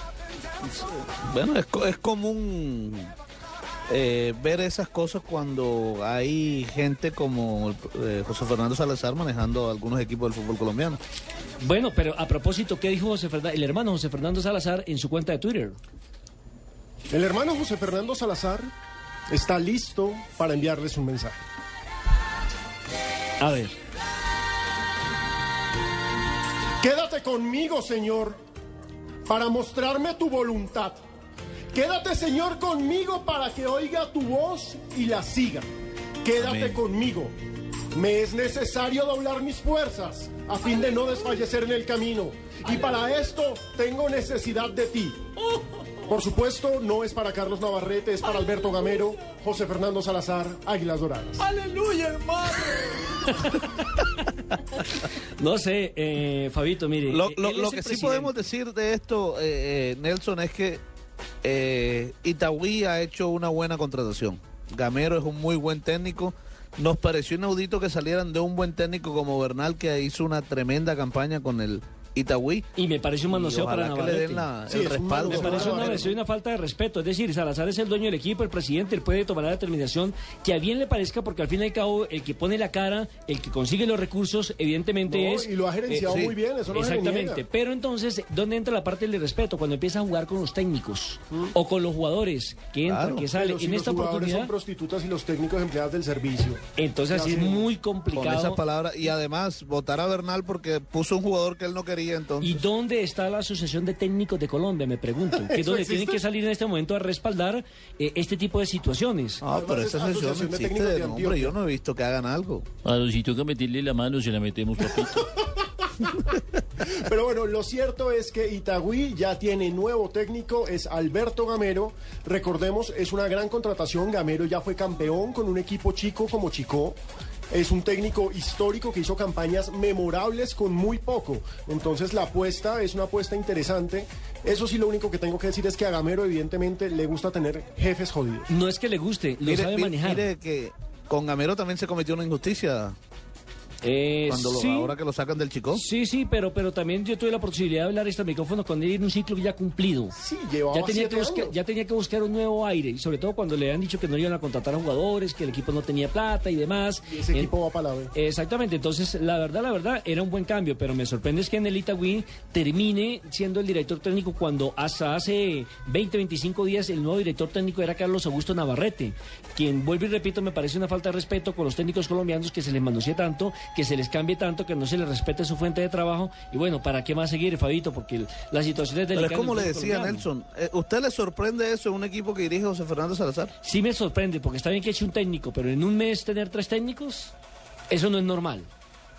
Bueno, es, es común eh, ver esas cosas cuando hay gente como eh, José Fernando Salazar manejando algunos equipos del fútbol colombiano. Bueno, pero a propósito, ¿qué dijo José Fernan- el hermano José Fernando Salazar en su cuenta de Twitter? El hermano José Fernando Salazar está listo para enviarles un mensaje. A ver. Quédate conmigo, Señor, para mostrarme tu voluntad. Quédate, Señor, conmigo para que oiga tu voz y la siga. Quédate Amén. conmigo. Me es necesario doblar mis fuerzas a fin de no desfallecer en el camino. Y para esto tengo necesidad de ti. Por supuesto, no es para Carlos Navarrete, es para Alberto Gamero, José Fernando Salazar, Águilas Doradas. No sé, eh, Fabito, mire. Lo, eh, lo- lo que sí podemos decir de esto, eh, eh, Nelson, es que eh, Itagüí ha hecho una buena contratación. Gamero es un muy buen técnico. Nos pareció inaudito que salieran de un buen técnico como Bernal, que hizo una tremenda campaña con el Itagüí. Y me parece un manoseo para ojalá que le Navarrete. den la- Sí, el respaldo. Me parece una, manoseo y una falta de respeto. Es decir, Salazar es el dueño del equipo, el presidente, él puede tomar la determinación que a bien le parezca, porque al fin y al cabo, el que pone la cara, el que consigue los recursos, evidentemente No, es. y lo ha gerenciado sí. muy bien, eso no Exactamente. Pero entonces, ¿dónde entra la parte del respeto? Cuando empieza a jugar con los técnicos o con los jugadores que entran, Claro. que salen. Si en los esta oportunidad, son prostitutas y los técnicos empleados del servicio. entonces así es muy Con complicado. esas palabras. Y además, votar a Bernal porque puso un jugador que él no quería entonces. ¿Y dónde está la Asociación de Técnicos de Colombia? Me pregunto. Que es ¿Eso donde existe? tienen que salir en este momento a respaldar eh, este tipo de situaciones. Ah, pero esa Asociación de existe Técnicos de de nombre. Yo no he visto que hagan algo. A los si toca meterle la mano, se la metemos, papito. Pero bueno, lo cierto es que Itagüí ya tiene nuevo técnico, es Alberto Gamero. Recordemos, es una gran contratación. Gamero ya fue campeón con un equipo chico como Chico. Es un técnico histórico que hizo campañas memorables con muy poco. Entonces la apuesta es una apuesta interesante. Eso sí, lo único que tengo que decir es que a Gamero evidentemente le gusta tener jefes jodidos. No es que le guste, lo Mire, sabe manejar. mire que con Gamero también se cometió una injusticia Eh, cuando lo- sí, ahora que lo sacan del chico. sí, sí, pero, pero también yo tuve la posibilidad de hablar este micrófono con él en un ciclo ya cumplido. Sí, llevaba Ya tenía, que buscar, años. ya tenía que buscar un nuevo aire, y sobre todo cuando le han dicho que no iban a contratar a jugadores, que el equipo no tenía plata y demás. Y ese En- equipo va para la B. Exactamente, entonces la verdad, la verdad, era un buen cambio, pero me sorprende es que en el Itagüí termine siendo el director técnico cuando hasta hace 20, 25 días el nuevo director técnico era Carlos Augusto Navarrete, quien, vuelvo y repito, me parece una falta de respeto con los técnicos colombianos que se les manosee tanto, que se les cambie tanto, que no se les respete su fuente de trabajo, y bueno, ¿para qué más seguir, Fabito? Porque la situación es Pero delicada. es como le decía colombiano. Nelson, eh, ¿usted le sorprende eso en un equipo que dirige José Fernando Salazar? Sí me sorprende, porque está bien que eche un técnico, pero en un mes tener tres técnicos, eso no es normal.